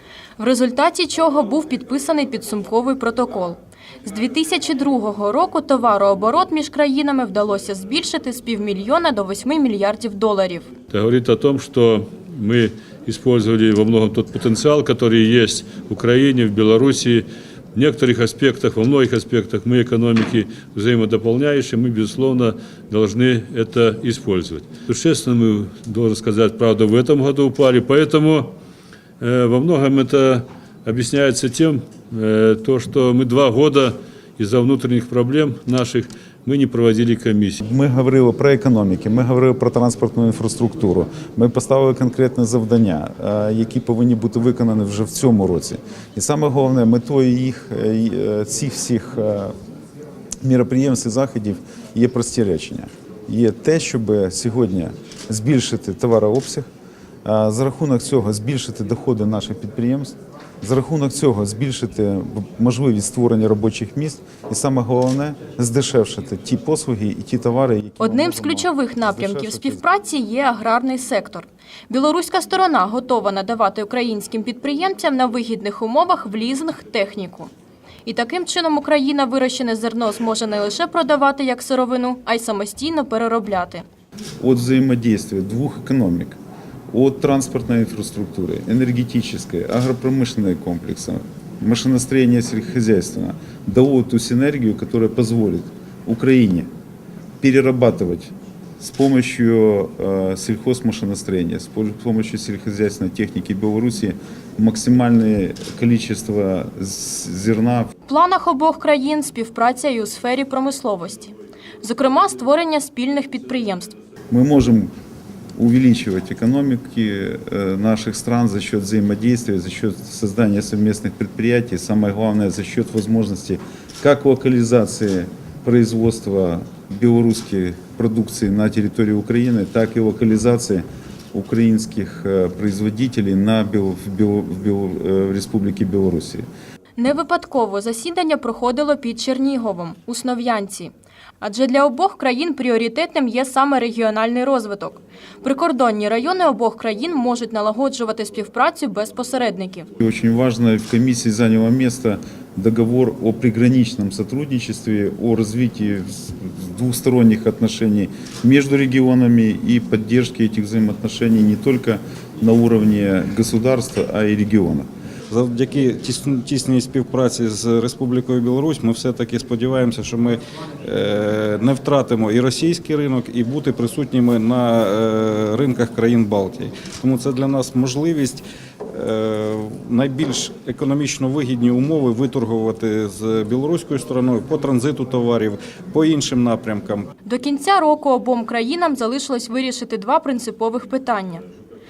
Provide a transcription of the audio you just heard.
в результаті чого був підписаний підсумковий протокол. З 2002 року товарооборот між країнами вдалося збільшити з півмільйона до 8 мільярдів доларів. Це говорить о том, що ми використовували во многом тот потенціал, який є в Україні, в Білорусі в некоторых аспектах, во многих аспектах мы экономики взаимодополняющие, мы, безусловно, должны это использовать. Существенно мы, должен сказать, правда, в этом году упали, поэтому э, во многом это объясняется тем, э, то, что мы два года из-за внутренних проблем наших мы не проводили комиссии. Ми говорили про економіки, ми говорили про транспортну інфраструктуру. Ми поставили конкретне завдання, е, які повинні бути виконані вже в цьому році. І саме головне, метою їх е, е, цих всіх міроприємств і заходів є прості речення. Є те, щоб сьогодні збільшити товарообсяг, за рахунок цього збільшити доходи наших підприємств, за рахунок цього збільшити можливість створення робочих місць, і саме головне здешевшити ті послуги і ті товари, які Одним з ключових напрямків співпраці є аграрний сектор. Білоруська сторона готова надавати українським підприємцям на вигідних умовах в лізинг техніку. І таким чином Україна вирощене зерно зможе не лише продавати як сировину, а й самостійно переробляти. от взаимодействия двух экономик, от транспортной инфраструктуры, энергетической, агропромышленные комплексы, машиностроения сельскохозяйственного, дало ту синергию, которая позволит Украине перерабатывать с помощью е, э, сельхозмашиностроения, с помощью сельскохозяйственной техники Беларуси максимальне количество зерна. В планах обох країн співпраця і у сфері промисловості, зокрема створення спільних підприємств. Ми можемо увеличивать экономики э, наших стран за счет взаимодействия, за счет создания совместных предприятий, самое главное, за счет возможности как локализации производства белорусской продукции на территории Украины, так и локализации українських э, производителей на Бел... В, Бел... В, Бел... Э, в Республике Белоруссия. Не випадково засідання проходило під Черніговом у Снов'янці. Адже для обох країн пріоритетним є саме регіональний розвиток. Прикордонні райони обох країн можуть налагоджувати співпрацю без посередників. Очень важно, в комиссии заняло место договор о приграничном сотрудничестве, о развитии двусторонних отношений между регионами и поддержке этих взаимоотношений не только на уровне государства, а и региона. Завдяки тіс- тісній співпраці з Республікою Білорусь ми все-таки сподіваємося, що ми е, не втратимо і російський ринок, і бути присутніми на е, ринках країн Балтії. Тому це для нас можливість е, найбільш економічно вигідні умови виторгувати з білоруською стороною по транзиту товарів, по іншим напрямкам. До кінця року обом країнам залишилось вирішити два принципових питання.